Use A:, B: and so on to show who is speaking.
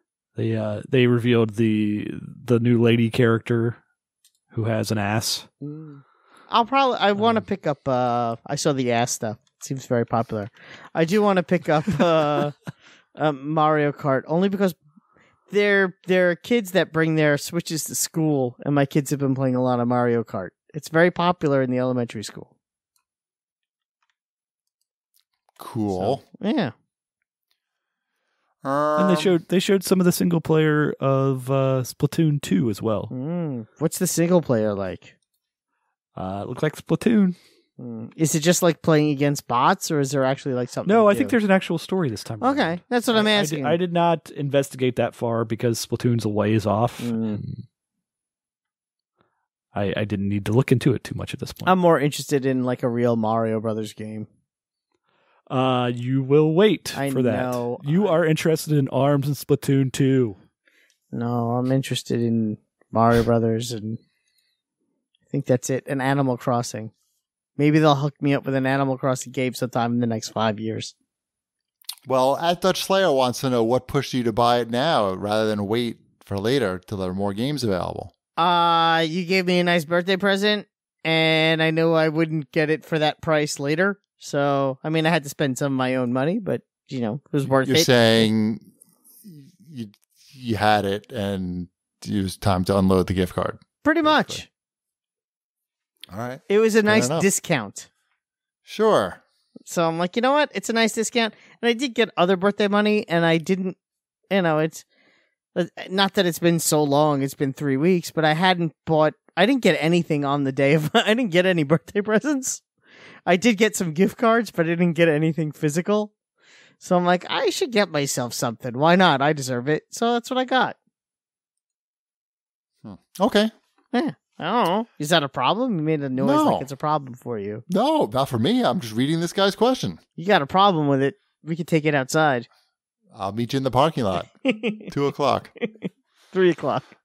A: They uh, they revealed the the new lady character who has an ass.
B: I'll probably. I want to
A: Um,
B: pick up. uh I saw the ass stuff. It seems very popular. I do want to pick up uh, um, Mario Kart only because there there are kids that bring their switches to school, and my kids have been playing a lot of Mario Kart. It's very popular in the elementary school.
C: Cool.
B: Yeah.
A: And
C: Um,
A: they showed they showed some of the single player of uh, Splatoon two as well.
B: Mm. What's the single player like?
A: Uh, it looked like Splatoon.
B: Mm. Is it just like playing against bots, or is there actually like something?
A: No, I think there's an actual story this time. around.
B: Okay, that's what I'm
A: I- I
B: asking.
A: did, I did not investigate that far because Splatoon's a ways off.
B: Mm.
A: I, I didn't need to look into it too much at this point.
B: I'm more interested in like a real Mario Brothers game.
A: uh, you will wait
B: I
A: for that.
B: know.
A: You are interested in Arms and Splatoon 2.
B: No, I'm interested in Mario Brothers, and I think that's it. And Animal Crossing. Maybe they'll hook me up with an Animal Crossing game sometime in the next five years.
C: Well, at Dutch Slayer wants to know what pushed you to buy it now rather than wait for later till there are more games available.
B: Uh, you gave me a nice birthday present, and I knew I wouldn't get it for that price later. So, I mean, I had to spend some of my own money, but you know, it was worth it.
C: You're saying you you had it and it was time to unload the gift card.
B: Pretty much.
C: All right.
B: It was a nice discount.
C: Sure.
B: So I'm like, you know what? It's a nice discount. And I did get other birthday money, and I didn't, you know, it's not that it's been so long. It's been three weeks, but I hadn't bought, I didn't get anything on the day of, I didn't get any birthday presents. I did get some gift cards, but I didn't get anything physical. So I'm like, I should get myself something. Why not? I deserve it. So that's what I got. Hmm.
C: Okay.
B: I don't know. Is that a problem? You made a noise
C: No.
B: like it's a problem for you.
C: No, not for me. I'm just reading this guy's question.
B: You got a problem with it. We could take it outside.
C: I'll meet you in the parking lot. Two o'clock.
B: Three o'clock.